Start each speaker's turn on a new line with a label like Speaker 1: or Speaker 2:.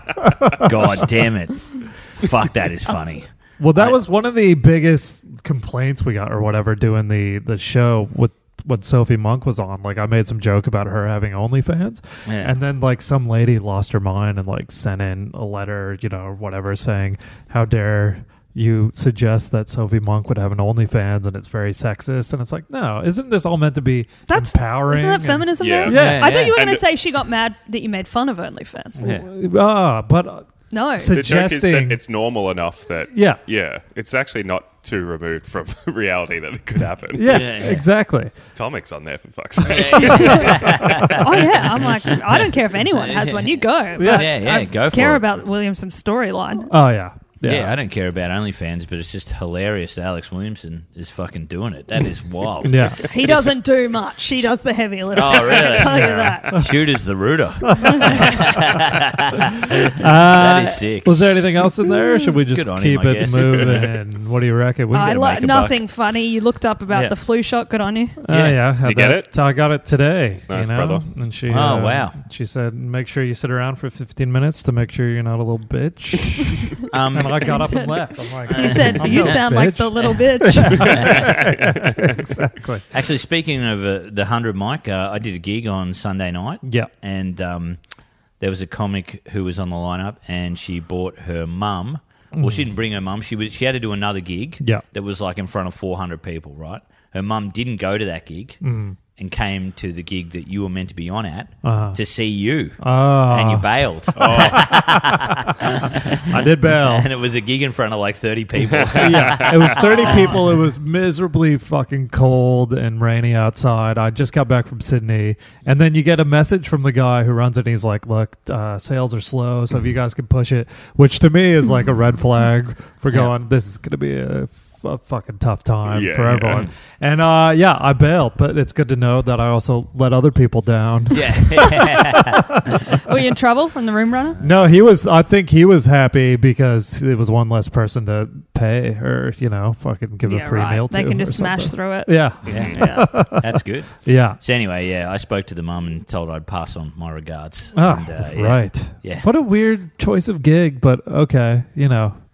Speaker 1: God damn it. Fuck, that is funny.
Speaker 2: Well, that
Speaker 1: I-
Speaker 2: was one of the biggest complaints we got, or whatever, doing the the show with when Sophie Monk was on. Like, I made some joke about her having OnlyFans,
Speaker 1: Yeah.
Speaker 2: and then like some lady lost her mind and like sent in a letter, you know, or whatever, saying, "How dare." You suggest that Sophie Monk would have an OnlyFans, and it's very sexist. And it's like, no, isn't this all meant to be
Speaker 3: that's
Speaker 2: empowering?
Speaker 3: Isn't that
Speaker 2: and-
Speaker 3: feminism?
Speaker 4: Yeah.
Speaker 3: Yeah.
Speaker 2: Yeah.
Speaker 3: I thought you were going
Speaker 4: And-
Speaker 3: to say she got mad that you made fun of OnlyFans.
Speaker 1: Yeah.
Speaker 2: Ah, but uh,
Speaker 3: No.
Speaker 2: So-
Speaker 4: the joke is that
Speaker 2: Suggesting-
Speaker 4: it's normal enough that
Speaker 2: Yeah.
Speaker 4: yeah, it's actually not too removed from reality that it could happen.
Speaker 2: yeah,
Speaker 1: Yeah, yeah.
Speaker 2: exactly.
Speaker 4: Tomic's on there for fuck's sake.
Speaker 3: oh yeah, I'm like, I don't care if anyone has one. You go.
Speaker 2: Yeah.
Speaker 3: But
Speaker 1: Yeah, yeah,
Speaker 3: I
Speaker 1: go for
Speaker 3: Care
Speaker 1: it.
Speaker 3: about Williamson's storyline.
Speaker 2: Oh yeah,
Speaker 1: Yeah. I don't care about OnlyFans, but it's just hilarious that Alex Williamson is fucking doing it. That is wild.
Speaker 2: yeah.
Speaker 3: He doesn't do much. She does the heavy lifting.
Speaker 1: Oh, really?
Speaker 3: I can tell you
Speaker 2: Yeah.
Speaker 3: that.
Speaker 1: Shooter's the rooter.
Speaker 2: Uh,
Speaker 1: is sick.
Speaker 2: Was there anything else in there? or should we just
Speaker 1: Good on
Speaker 2: keep
Speaker 1: him, I
Speaker 2: it
Speaker 1: guess.
Speaker 2: moving? what do you reckon? We
Speaker 3: Oh, I
Speaker 2: can-
Speaker 3: lo-
Speaker 1: make a buck.
Speaker 3: nothing funny. You looked up about
Speaker 1: Yeah.
Speaker 3: the flu shot. Good on you.
Speaker 2: Oh, yeah, I had
Speaker 4: You get
Speaker 2: that.
Speaker 4: it?
Speaker 2: I got it today.
Speaker 4: Nice,
Speaker 2: you know?
Speaker 4: brother.
Speaker 2: And she,
Speaker 1: Oh,
Speaker 2: uh,
Speaker 1: wow.
Speaker 2: She said, "Make sure you sit around for 15 minutes to make sure you're not a little bitch."
Speaker 1: Um,
Speaker 2: and I got up and left. I'm like,
Speaker 3: You said
Speaker 2: I'm
Speaker 3: you
Speaker 2: not a
Speaker 3: sound like
Speaker 2: bitch.
Speaker 3: the little bitch.
Speaker 2: exactly.
Speaker 1: Actually, speaking of uh, the 100 mic, uh, I did a gig on Sunday night.
Speaker 2: Yeah.
Speaker 1: And um, there was a comic who was on the lineup, and she bought her mum. Well, she didn't bring her mum. She was she had to do another gig.
Speaker 2: Mm. Yeah.
Speaker 1: That was like in front of 400 people, right? Her mum didn't go to that gig
Speaker 2: Mm.
Speaker 1: and came to the gig that you were meant to be on at to see you.
Speaker 2: Uh-huh. Ah,
Speaker 1: and you bailed.
Speaker 2: I did bail.
Speaker 1: and it was a gig in front of like 30 people.
Speaker 2: yeah, it was 30 people. It was miserably fucking cold and rainy outside. I just got back from Sydney. And then you get a message from the guy who runs it, and he's like, Look, uh, sales are slow, so if you guys can push it, which to me is like a red flag for going, This is going to be a a fucking tough time
Speaker 4: Yeah,
Speaker 2: for
Speaker 4: yeah.
Speaker 2: everyone. And uh, yeah, I bailed, but it's good to know that I also let other people down.
Speaker 1: Yeah.
Speaker 3: Were you in trouble from the room runner?
Speaker 2: No, he was. I think he was happy because it was one less person to pay, or you know, fucking give a free meal to.
Speaker 3: They can
Speaker 2: or
Speaker 3: just smash
Speaker 2: something.
Speaker 3: through it.
Speaker 2: Yeah,
Speaker 1: yeah. That's good.
Speaker 2: yeah.
Speaker 1: So anyway, yeah, I spoke to the mum and told her I'd pass on my regards.
Speaker 2: Oh,
Speaker 1: and, uh, yeah.
Speaker 2: right.
Speaker 1: Yeah.
Speaker 2: What a weird choice of gig, but okay, you know.